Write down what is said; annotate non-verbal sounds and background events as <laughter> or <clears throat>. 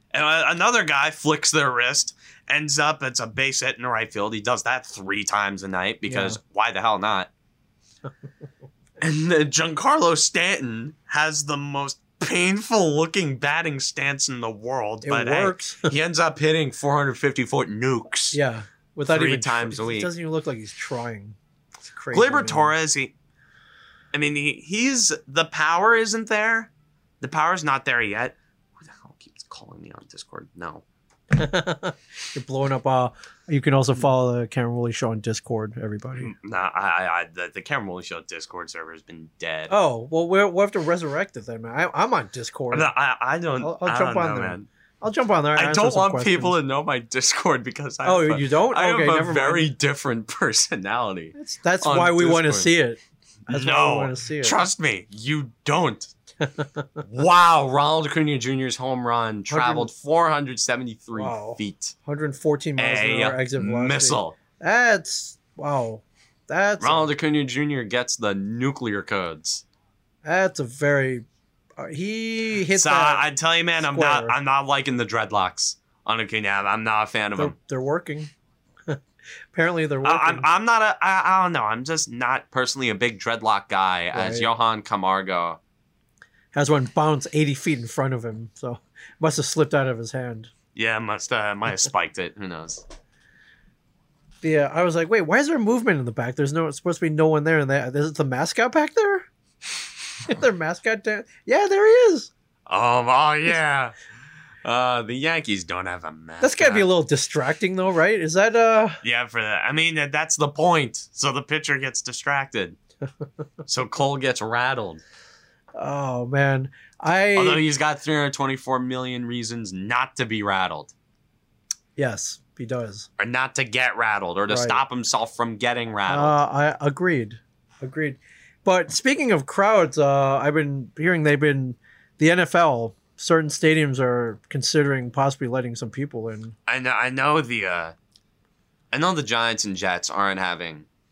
And uh, another guy flicks their wrist, ends up, it's a base hit in the right field. He does that three times a night because why the hell <laughs> not? and then Giancarlo Stanton has the most painful looking batting stance in the world, It but hey, <laughs> works. he ends up hitting 450 foot nukes. yeah. Without three even tr- times a it week. doesn't even look like he's trying. It's crazy. Gleyber man. Torres, he, I mean, he, he's the power isn't there. The power's not there yet. Who the hell keeps calling me on Discord? No. <laughs> You're blowing up. Uh, you can also follow the Cameron Woolley show on Discord, <clears throat> everybody. No, Mm, I, I, I the, the Cameron Woolley Show Discord server has been dead. Oh well, we're, we'll have to resurrect it then, man. I, I'm on Discord. No, I, I don't. I'll- I'll, I'll jump jump on on there. man. I'll jump on there. and I answer don't some want questions. people to know my <laughs> Discord because I. Oh, have a- you don't? I okay, have never a mind. very different <laughs> personality. That's, that's on why we want to Discord. see it. That's why No, we want to see it. Trust me, you <laughs> don't. wow, Ronald Acuna Jr.'s home run traveled 473 Wow. feet. 114 miles an hour A exit velocity. missile. That's wow. That's Ronald Acuna Jr. gets the nuclear codes. that's a very. uh, he hit so that. I, I tell you, man, I'm not. square. I'm not liking the dreadlocks on Acuna. I'm not a fan of them. they're, they're working. <laughs> Apparently, they're working. I- I'm, I'm not a, I, I don't know. I'm just not personally a big dreadlock guy as Right. Johan Camargo. Has one bounce 80 feet in front of him, so <laughs> must have slipped out of his hand. Yeah, must uh, might have spiked it. Who knows? Yeah, I was like, wait, why is there movement in the back? There's no it's supposed to be no one there, and that is it the mascot back there? <laughs> is their mascot down? Yeah, there he is. Oh, oh <laughs> yeah. Uh, the Yankees don't have a mascot. That's gotta be a little distracting, though, right? Is that uh? yeah for that. I mean, that- that's the point. So the pitcher gets <laughs> distracted. so Cole gets rattled. Oh man, I Although he's got 324 million reasons not to be rattled, yes, he does. or not to get rattled, or to Right. stop himself from getting Uh, rattled. I agreed, agreed. But speaking of crowds, uh, I've been hearing they've been the NFL. Certain stadiums are considering possibly letting some people in. I know I know the uh I know the Giants and Jets aren't having